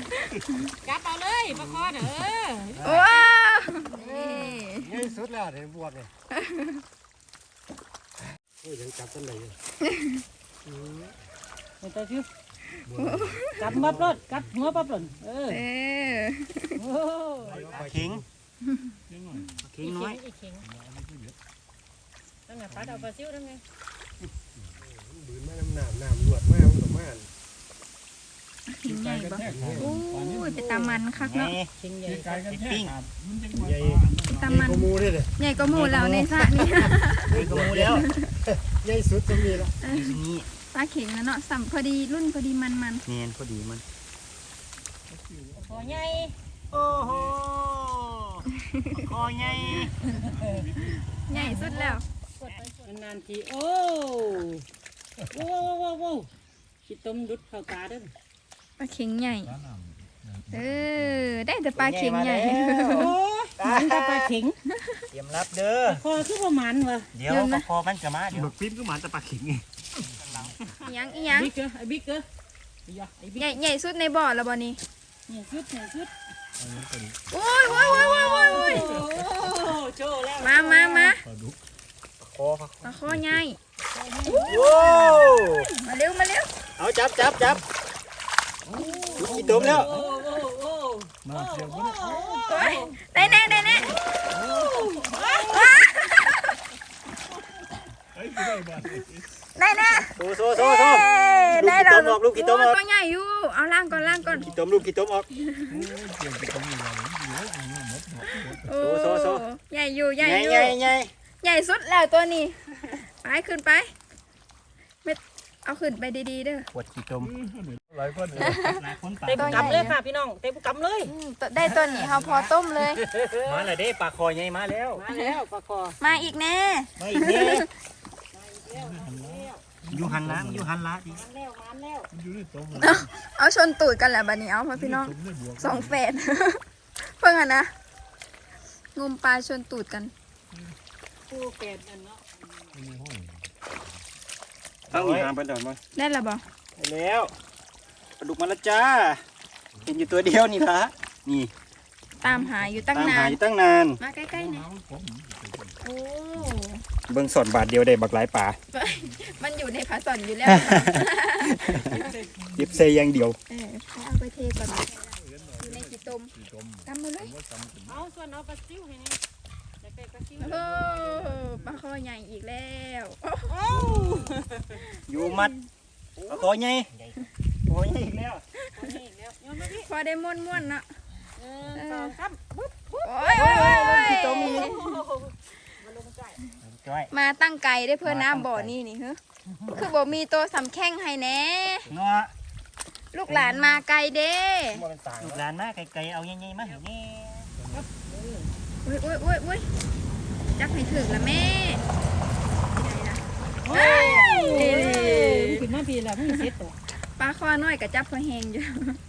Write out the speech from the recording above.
จับเอาเลยปลาคอเด้อว้าวนี่ง่ายสุดแล้วเดี๋ยวบวกเนี่ย โอ้ยยังจับกันไหนอยู่มันจะชื่อจับมับรถกัดหัวปั๊บรถเออเออโอ้ขิงขิงน้อยไอ้เข่งนั่นไงปลาดาวปลาซิวนั่นไงบืนมาน้ำหนามน้ำรวดมากมันกับม่านหินใหญ่ปะโอ้ยเป็นตามันคักเนาะนี่เข่งใหญ่ปิ้งใหญ่เป็นตาใหญ่มันกว่าหมูนี่เลยใหญ่ก็หมูแล้วในสระนี่ไปกระมูแล้ว ใหญ่สุดก็มีแล้วนี่ปลาเข็งแล้วเนาะสัมพอดีรุ่นพอดีมันมันเนียนพอดีมันคอใหญ่โอ้โหคอใหญ่ใหญ่สุดแล้วนานๆทีโอ้โว้โว้โว้ขี้ต้มดุดเข้าตาเด้อปลาเข็งใหญ่เออได้แต่ปลาเข็งใหญ่ โอ้ยมันก็ปลาเข็งเตรียมรับเด้อ คอคือประมาณวะเดี๋ยวปลาคอมันจะมาเดี๋ยวหมึกปิ้มก็มาแต่ปลาขิงไงอีหยังอีหยังบิ๊กเกอไอ้บิ๊กเกอไอ้ยะไอ้บิ๊กใหญ่ใหญ่สุดในบ่อแล้วบ่นี้เนี่ยชุดเนี่ยชุดโอ้ยโอ้ยโอ้ยโอ้ยโอ้ยโอ้ยโอ้โชว์แล้วมามามาคอปลาคอปลาข้อใหญ่โว้มาเร็วมาเร็วเอาจับจับจับกินต้มแล้ว โอ้โอ้โอ้ มาเสียงมันโอ้ยได้แน่ได้แน่ไอ้ยไม่ได้บ้านได้แน่โซ่โซ่โซ่โซ่เอ้ยได้แล้วลูกกี่ต้มออกลูกกี่ต้มออกตัวใหญ่อยู่ เอาล่างก่อนล่างก่อนกินต้มลูกกินต้มออกสียงจะต้องมีอะไรอยู่แล้วอันนี้หมดหมดหมดโอ้โซโซใหญ่อยู่ใหญ่ใหญ่อยู่ใหญ่ใหญ่ใหญ่สุดแล้วตัวนี้ ไปขึ้นไป เอาขึ้นไปดีๆเด้อปวดกี่ต้มหลายคนเลยหลายคนตาเต็มกำเลยค่ะพี่น้องเต็มกำเลยอืมตัวได้ตัวนี้เขาพอต้มเลย มาเลยเด้ปลาคอใหญ่มาแล้วมาแล้วปลาคอมาอีกแน่ มาอีกเนี่ยอยู่หันล้างอยู่หันล้างดิมาแล้วมาแล้วมันอยู่ในโต๊ะเอาชนตูดกันแหละบัดนี้เอามาพี่น้องผมได้บวกสองแฝดเพิ่งอะนะงมปลาชนตูดกันผู้เป็ดอันเนาะ ตั้งอีกหางไปเดินมาได้ละบ่ไปแล้วปลาดุกมาแล้วจ้าเห็นอยู่ตัวเดียวนี่ละนี่ตามหาอยู่ตั้งตามนาหาน อยู่ตั้งนาน มาใกล้ๆหน่อยโอ้ เบิ่งสอนบาทเดียวได้บักหลายป่ามันอยู่ในผาสอนอยู่แล้วเย็บเซอย่างเดียว เออให้เอาไปเทก่อนอยู่ในกี่ตมกำมือเลย เอาส่วนเอาปลาซิวให้นี่ อยากได้ปลาซิวโอ้ปลาคอใหญ่อีกแล้วอยู่มัดเอาคอใหญ่คอใหญ่อีกแล้วเอานี่แล้วโยนมาพี่พอได้ม้วนๆเนาะเออสองครับปุ๊บโอ้ยโอ้ยโอ้ยโอ้ยมาลงใจจ้อยมาตั้งไกลได้เพื่อน้ำบ่อนี่นี่ฮึคือบ่มีตัวสำแข้งให้แน่เนาะลูกหลานมาไกลเด้ลูกหลานมาไกลๆเอาใหญ่ๆมาให้แน่ อุ้ยอุ้ยอุ้ยอุ้ยจักให้ถึงละแม่ที่ไหนนะโอ้ยขึ้นมาพี่แล้วมึงเสร็จตัวปลาคอน้อยกับจับพอแหงอยู่